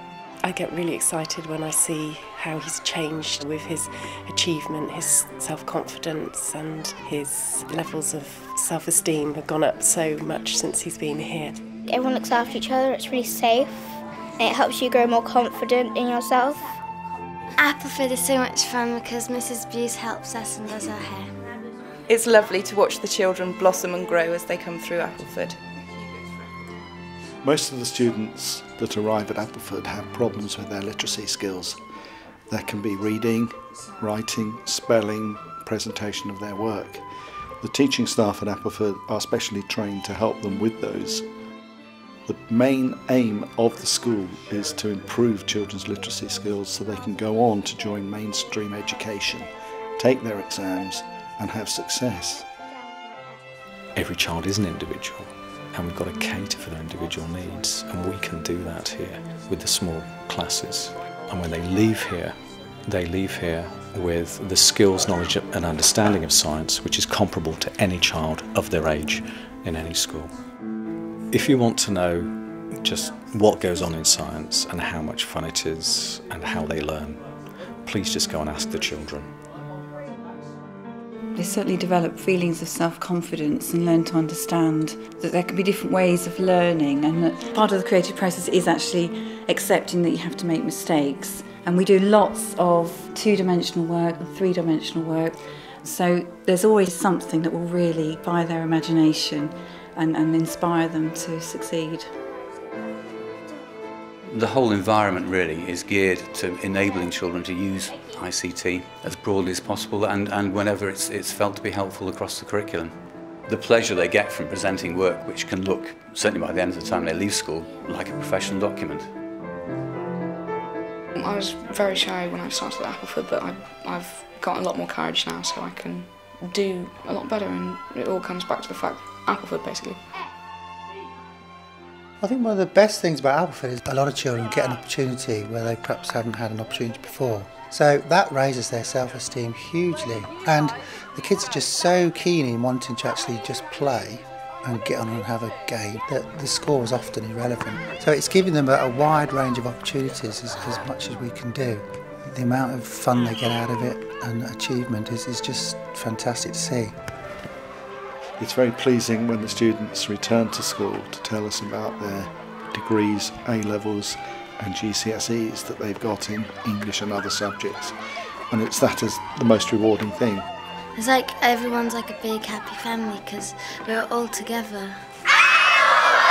I get really excited when I see how he's changed with his achievement, his self-confidence and his levels of self-esteem have gone up so much since he's been here. Everyone looks after each other, it's really safe and it helps you grow more confident in yourself. Appleford is so much fun because Mrs Buse helps us and does our hair. It's lovely to watch the children blossom and grow as they come through Appleford. Most of the students that arrive at Appleford have problems with their literacy skills. That can be reading, writing, spelling, presentation of their work. The teaching staff at Appleford are specially trained to help them with those. The main aim of the school is to improve children's literacy skills so they can go on to join mainstream education, take their exams and have success. Every child is an individual and we've got to cater for their individual needs and we can do that here with the small classes and when they leave here they leave here with the skills, knowledge and understanding of science which is comparable to any child of their age in any school. If you want to know just what goes on in science and how much fun it is and how they learn, please just go and ask the children. They certainly develop feelings of self-confidence and learn to understand that there can be different ways of learning and that part of the creative process is actually accepting that you have to make mistakes. And we do lots of two-dimensional work and three-dimensional work. So there's always something that will really fire their imagination and, and inspire them to succeed. The whole environment really is geared to enabling children to use ICT as broadly as possible and, and whenever it's, it's felt to be helpful across the curriculum. The pleasure they get from presenting work which can look, certainly by the end of the time they leave school, like a professional document. I was very shy when I started at Appleford but I, I've got a lot more courage now so I can do a lot better and it all comes back to the fact Appleford basically. I think one of the best things about Appleford is a lot of children get an opportunity where they perhaps haven't had an opportunity before. So that raises their self-esteem hugely. And the kids are just so keen in wanting to actually just play and get on and have a game that the score is often irrelevant. So it's giving them a, wide range of opportunities as, as much as we can do. The amount of fun they get out of it and achievement is, is just fantastic to see. It's very pleasing when the students return to school to tell us about their degrees, A-levels and GCSEs that they've got in English and other subjects. And it's that as the most rewarding thing. It's like everyone's like a big happy family because we're all together.